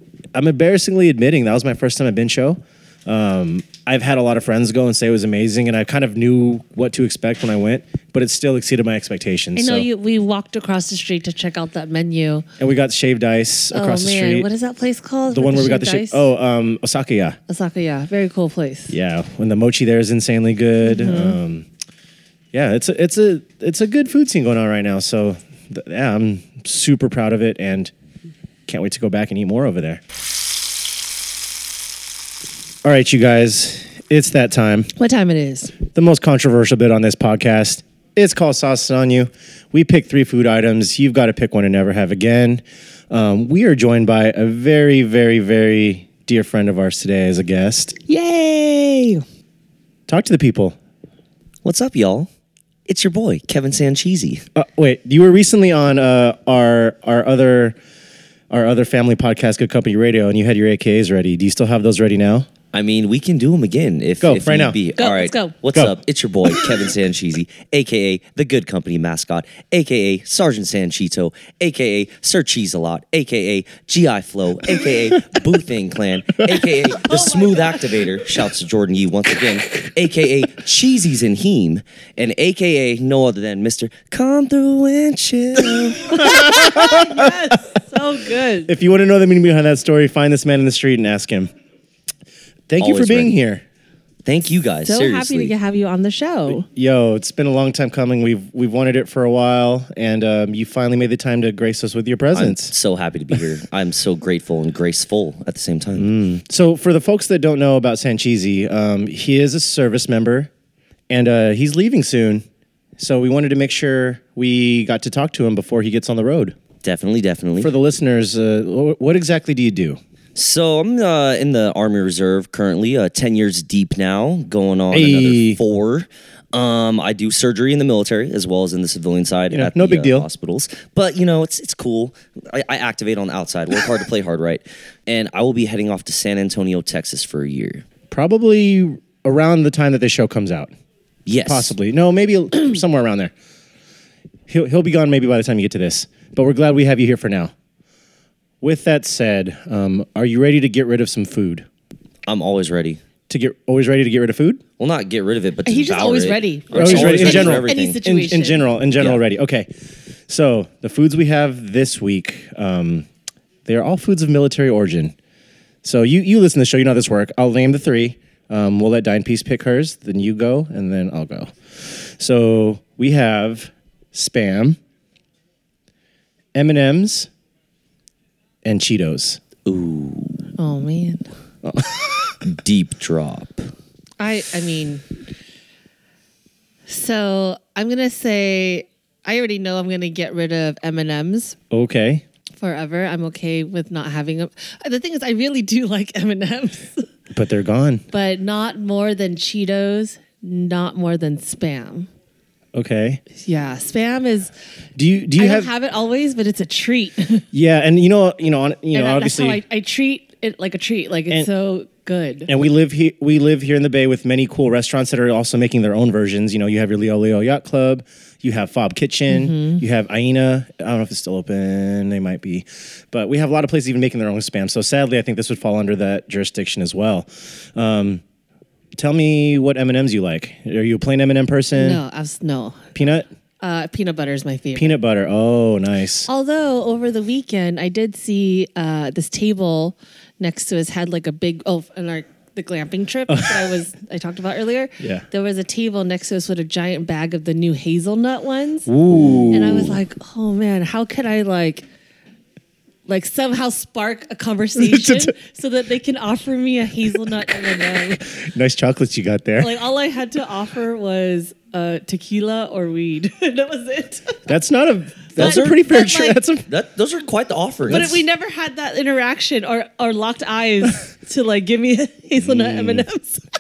I'm embarrassingly admitting that was my first time at Bincho. Um, I've had a lot of friends go and say it was amazing, and I kind of knew what to expect when I went, but it still exceeded my expectations. I know so. you. We walked across the street to check out that menu. and we got shaved ice across oh the man, street. what is that place called? the one where we got the shaved shaved? ice? Oh, um, Osaka, yeah. Osaka. Yeah, very cool place. Yeah, when the mochi there is insanely good. Um, yeah, it's a it's a it's a good food scene going on right now. So th- yeah, I'm super proud of it and can't wait to go back and eat more over there. All right, you guys, it's that time. What time it is? The most controversial bit on this podcast. It's called Sauce on You. We pick three food items. You've got to pick one and never have again. Um, we are joined by a very, very, very dear friend of ours today as a guest. Yay! Talk to the people. What's up, y'all? It's your boy, Kevin Sancheesy. Uh, wait, you were recently on uh, our our other our other family podcast, Good Company Radio, and you had your AKAs ready. Do you still have those ready now? I mean, we can do them again if, Go, if right need now. be. Go, All right, let's go. What's Go. up? It's your boy, Kevin Sancheesy, aka the Good Company mascot, aka Sergeant Sanchito, aka Sir Cheese a Lot, aka GI Flow, aka Boo Thing Clan, aka Oh the Smooth Activator. Shouts to Jordan Yee once again, aka Cheesies and Heem, and aka no other than Mister Come Through and Chill. So good. If you want to know the meaning behind that story, find this man in the street and ask him. Thank you Always for being ready. here. Thank you guys. So seriously. happy to have you on the show. Yo, it's been a long time coming. We've we've wanted it for a while, and um, you finally made the time to grace us with your presence. so happy to be here. I'm so grateful and graceful at the same time. Mm. So, for the folks that don't know about Sanchezi, um, he is a service member, and uh, he's leaving soon. So, we wanted to make sure we got to talk to him before he gets on the road. Definitely, definitely. For the listeners, uh, wh- what exactly do you do? so I'm uh, in the Army Reserve currently, uh, ten years deep now, going on Hey. another four. Um, I do surgery in the military as well as in the civilian side know, at no the, big uh, deal. hospitals. But you know, it's it's cool. I, I activate on the outside, work hard to play hard, right? And I will be heading off to San Antonio, Texas, for a year. Probably around the time that this show comes out, Yes, possibly. No, maybe somewhere around there. He'll he'll be gone maybe by the time you get to this. But we're glad we have you here for now. With that said, um, are you ready to get rid of some food? I'm always ready. To get always ready to get rid of food? Well, not get rid of it, but to He's just devour always it. ready. I'm Always ready in for general. everything. Any in, in situation. general, in general, Yeah. already. Okay, so the foods we have this week, um, they are all foods of military origin. So you you listen to the show, you know how this work. I'll name the three. Um, we'll let Dine Peace pick hers, then you go, and then I'll go. So we have spam, M and M's, and Cheetos. Oh man. Deep drop. I I mean So I'm gonna say I already know I'm gonna get rid of M and M's Okay, forever. I'm okay with not having them. The thing is, I really do like M and M's, but they're gone. but not more than Cheetos, not more than Spam. Okay, Yeah, Spam is. do you do I you don't have, have it always, but it's a treat. yeah? And you know you know on, you and know I- obviously. that's how I, I treat it like a treat. Like it's And- so good. And we live here. We live here in the Bay with many cool restaurants that are also making their own versions. You know, you have your Leo Leo Yacht Club, you have Fob Kitchen, Mm-hmm. you have Aina. I don't know if it's still open. They might be, but we have a lot of places even making their own spam. So sadly, I think this would fall under that jurisdiction as well. Um, tell me what M and M's you like. Are you a plain M and m person? no, I was, no. Peanut, Uh, peanut butter is my favorite. peanut butter. Oh, nice. Although over the weekend I did see uh, this table next to us had like a big oh and our the glamping trip that I was I talked about earlier. Yeah. There was a table next to us with a giant bag of the new hazelnut ones. Ooh. And I was like, oh man, how could I like like somehow spark a conversation so that they can offer me a hazelnut M&M. nice chocolates you got there. Like all I had to offer was uh, tequila or weed. that was it. that's not a. That's But- a pretty fair but, trade. like- that's a. That those are quite the offerings. But we never had that interaction or, or locked eyes to like give me a hazelnut Mm. M&Ms.